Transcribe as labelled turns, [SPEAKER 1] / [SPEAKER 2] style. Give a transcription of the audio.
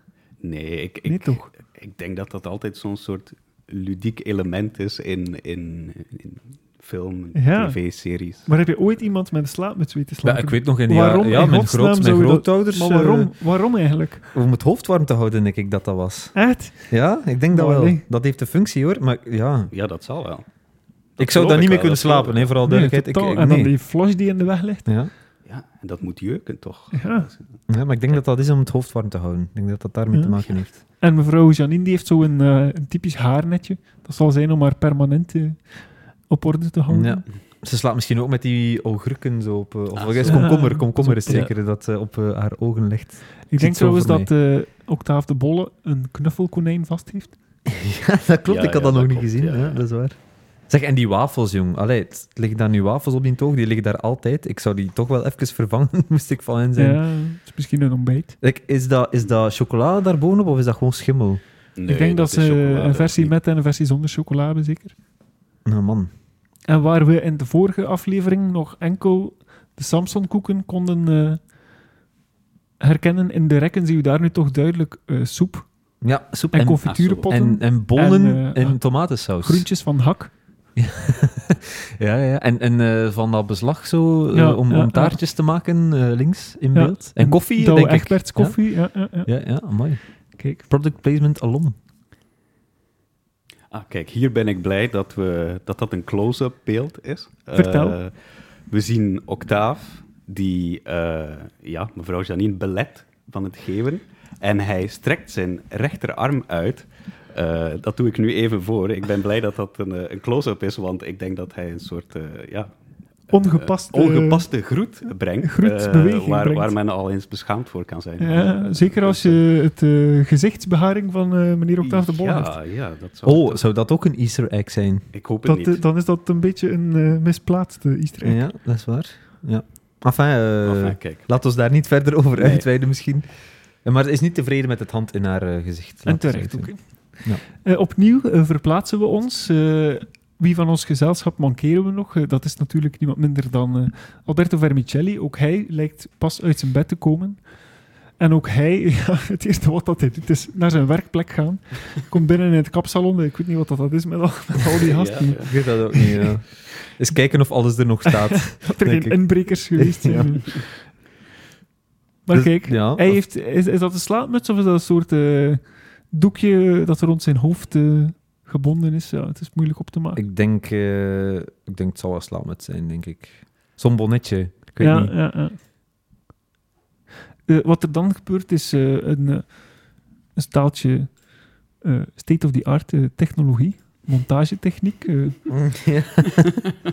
[SPEAKER 1] Nee, ik,
[SPEAKER 2] Nee,
[SPEAKER 1] ik,
[SPEAKER 2] toch?
[SPEAKER 1] ik denk dat dat altijd zo'n soort ludiek element is in, in, in film,
[SPEAKER 2] Ja.
[SPEAKER 1] tv-series.
[SPEAKER 2] Maar heb je ooit iemand met een slaapmuts weten
[SPEAKER 3] Ja,
[SPEAKER 2] slapen?
[SPEAKER 3] ik weet nog in de
[SPEAKER 2] Waarom
[SPEAKER 3] jaren- ja,
[SPEAKER 2] in
[SPEAKER 3] mijn,
[SPEAKER 2] godsnaam
[SPEAKER 3] groot, mijn
[SPEAKER 2] zou je dat-
[SPEAKER 3] grootouders...
[SPEAKER 2] Maar waarom,
[SPEAKER 3] eh,
[SPEAKER 2] waarom eigenlijk?
[SPEAKER 3] om het hoofd warm te houden, denk ik dat dat was.
[SPEAKER 2] Echt?
[SPEAKER 3] Ja, ik denk dat
[SPEAKER 2] Oh,
[SPEAKER 3] wel.
[SPEAKER 2] nee.
[SPEAKER 3] Dat heeft de functie hoor, maar ja.
[SPEAKER 1] Ja, dat zal wel. Dat geloof
[SPEAKER 3] Ik zou
[SPEAKER 1] wel,
[SPEAKER 3] daar niet mee kunnen
[SPEAKER 1] dat geloof
[SPEAKER 3] slapen, hè, vooral
[SPEAKER 2] Nee,
[SPEAKER 3] duidelijkheid.
[SPEAKER 2] totaal.
[SPEAKER 3] ik, ik,
[SPEAKER 2] En dan
[SPEAKER 3] nee.
[SPEAKER 2] die flash die in de weg ligt.
[SPEAKER 3] ja.
[SPEAKER 1] Ja, en dat moet jeuken, toch?
[SPEAKER 2] Ja.
[SPEAKER 3] ja, maar ik denk dat dat is om het hoofd warm te houden. Ik denk dat dat daarmee
[SPEAKER 2] Ja.
[SPEAKER 3] te maken heeft.
[SPEAKER 2] En mevrouw Janine die heeft zo'n eh, een typisch haarnetje. Dat zal zijn om haar permanent eh, op orde te houden.
[SPEAKER 3] Ja. Ze slaapt misschien ook met die ogurken zo op... eh, Of
[SPEAKER 1] Ah,
[SPEAKER 3] ah, is
[SPEAKER 2] zo.
[SPEAKER 3] komkommer,
[SPEAKER 2] Ja.
[SPEAKER 3] komkommer is
[SPEAKER 2] Ja.
[SPEAKER 3] zeker dat eh, op eh, haar ogen ligt.
[SPEAKER 2] Ik denk
[SPEAKER 3] zo voor
[SPEAKER 2] trouwens dat eh Octaaf de Bolle een knuffelkonijn vast heeft.
[SPEAKER 3] Ja, dat klopt.
[SPEAKER 1] Ja,
[SPEAKER 3] ik had
[SPEAKER 1] ja,
[SPEAKER 3] dat nog
[SPEAKER 1] dat
[SPEAKER 3] niet
[SPEAKER 1] klopt,
[SPEAKER 3] gezien.
[SPEAKER 1] ja,
[SPEAKER 3] Ja,
[SPEAKER 1] ja.
[SPEAKER 3] Dat is waar. Zeg, en die wafels, jong. Allee, het liggen daar nu wafels op die toog? Die liggen daar altijd. Ik zou die toch wel even vervangen, moest ik van hen zijn.
[SPEAKER 2] Ja, dat is misschien een ontbijt.
[SPEAKER 3] Like, is, dat, is dat chocolade daar bovenop of is dat gewoon schimmel?
[SPEAKER 1] Nee,
[SPEAKER 2] ik denk dat,
[SPEAKER 1] is
[SPEAKER 2] ze
[SPEAKER 1] chocolade,
[SPEAKER 2] een versie
[SPEAKER 1] niet-
[SPEAKER 2] met en een versie zonder chocolade hebben, zeker.
[SPEAKER 3] Nou, man.
[SPEAKER 2] En waar we in de vorige aflevering nog enkel de Samsonkoeken konden eh, herkennen in de rekken, zien we daar nu toch duidelijk eh, soep
[SPEAKER 3] Ja, soep
[SPEAKER 2] en,
[SPEAKER 3] en, en,
[SPEAKER 2] confituurpotten.
[SPEAKER 3] en, dus bonen en,
[SPEAKER 2] en, eh,
[SPEAKER 3] tomatensaus.
[SPEAKER 2] Groentjes van hak.
[SPEAKER 3] Ja, ja, ja. En, en eh, van dat beslag zo, eh,
[SPEAKER 2] Ja,
[SPEAKER 3] om,
[SPEAKER 2] ja,
[SPEAKER 3] om taartjes te maken, eh, links in
[SPEAKER 2] Ja.
[SPEAKER 3] beeld. En koffie,
[SPEAKER 2] Douwe
[SPEAKER 3] denk ik.
[SPEAKER 2] Egberts koffie. Ja? Ja, ja,
[SPEAKER 3] Ja, ja, mooi.
[SPEAKER 2] Kijk.
[SPEAKER 3] Product placement alom.
[SPEAKER 1] Ah, kijk, hier ben ik blij dat we, dat, dat een close-up beeld is.
[SPEAKER 2] Vertel.
[SPEAKER 1] Eh, we zien Octaaf, die eh, ja, mevrouw Janine belet van het geven. En hij strekt zijn rechterarm uit. Eh, dat doe ik nu even voor. Ik ben blij dat dat een, eh, een close-up is, want ik denk dat hij een soort eh, ja,
[SPEAKER 2] Ongepast,
[SPEAKER 1] eh, ongepaste groet brengt. eh,
[SPEAKER 2] groetsbeweging
[SPEAKER 1] waar,
[SPEAKER 2] brengt.
[SPEAKER 1] waar men al eens beschaamd voor kan zijn.
[SPEAKER 2] eh, Ja, zeker als je het eh, gezichtsbeharing van eh, meneer Octaaf de Bol hebt.
[SPEAKER 1] ja, ja, dat zou
[SPEAKER 3] Oh, zou dat ook een easter egg zijn?
[SPEAKER 1] Ik hoop het
[SPEAKER 2] Dat,
[SPEAKER 1] niet.
[SPEAKER 2] eh, dan is dat een beetje een eh, misplaatste easter egg.
[SPEAKER 3] Ja, dat is waar. Ja. Enfin, eh,
[SPEAKER 1] Enfin, kijk.
[SPEAKER 3] laat ons daar niet verder over
[SPEAKER 1] Nee.
[SPEAKER 3] uitweiden misschien. Eh, Maar ze is niet tevreden met het hand in haar eh, gezicht.
[SPEAKER 2] En
[SPEAKER 3] laat ik
[SPEAKER 2] terecht
[SPEAKER 3] zo
[SPEAKER 2] ook.
[SPEAKER 3] zeggen.
[SPEAKER 2] hè.
[SPEAKER 3] Ja.
[SPEAKER 2] Eh, opnieuw eh, verplaatsen we ons. Eh, wie van ons gezelschap mankeren we nog? Eh, dat is natuurlijk niemand minder dan eh, Alberto Vermicelli. Ook hij lijkt pas uit zijn bed te komen. En ook hij, ja, het eerste wat dat hij doet, is naar zijn werkplek gaan. Komt binnen in het kapsalon. Ik weet niet wat dat, dat is met al, met al die gasten.
[SPEAKER 1] Ja, ja.
[SPEAKER 3] Ik weet dat ook niet, ja. Eens kijken of alles er nog staat.
[SPEAKER 2] Dat er
[SPEAKER 3] Denk
[SPEAKER 2] geen
[SPEAKER 3] ik.
[SPEAKER 2] inbrekers geweest
[SPEAKER 3] Ja.
[SPEAKER 2] zijn. Maar
[SPEAKER 3] Dus,
[SPEAKER 2] kijk,
[SPEAKER 3] ja,
[SPEAKER 2] hij
[SPEAKER 3] of-
[SPEAKER 2] heeft, is, is dat een slaapmuts of is dat een soort eh, doekje dat rond zijn hoofd eh, gebonden is? Ja, het is moeilijk op te maken.
[SPEAKER 3] ik, denk, eh, ik denk het zal wel slaapmuts zijn, denk ik. Zo'n bonnetje. Ik weet
[SPEAKER 2] ja,
[SPEAKER 3] niet.
[SPEAKER 2] ja, ja. Eh, wat er dan gebeurt is eh, een, eh, een staaltje eh, state-of-the-art eh, technologie, montagetechniek. eh.
[SPEAKER 3] Mm, Ja.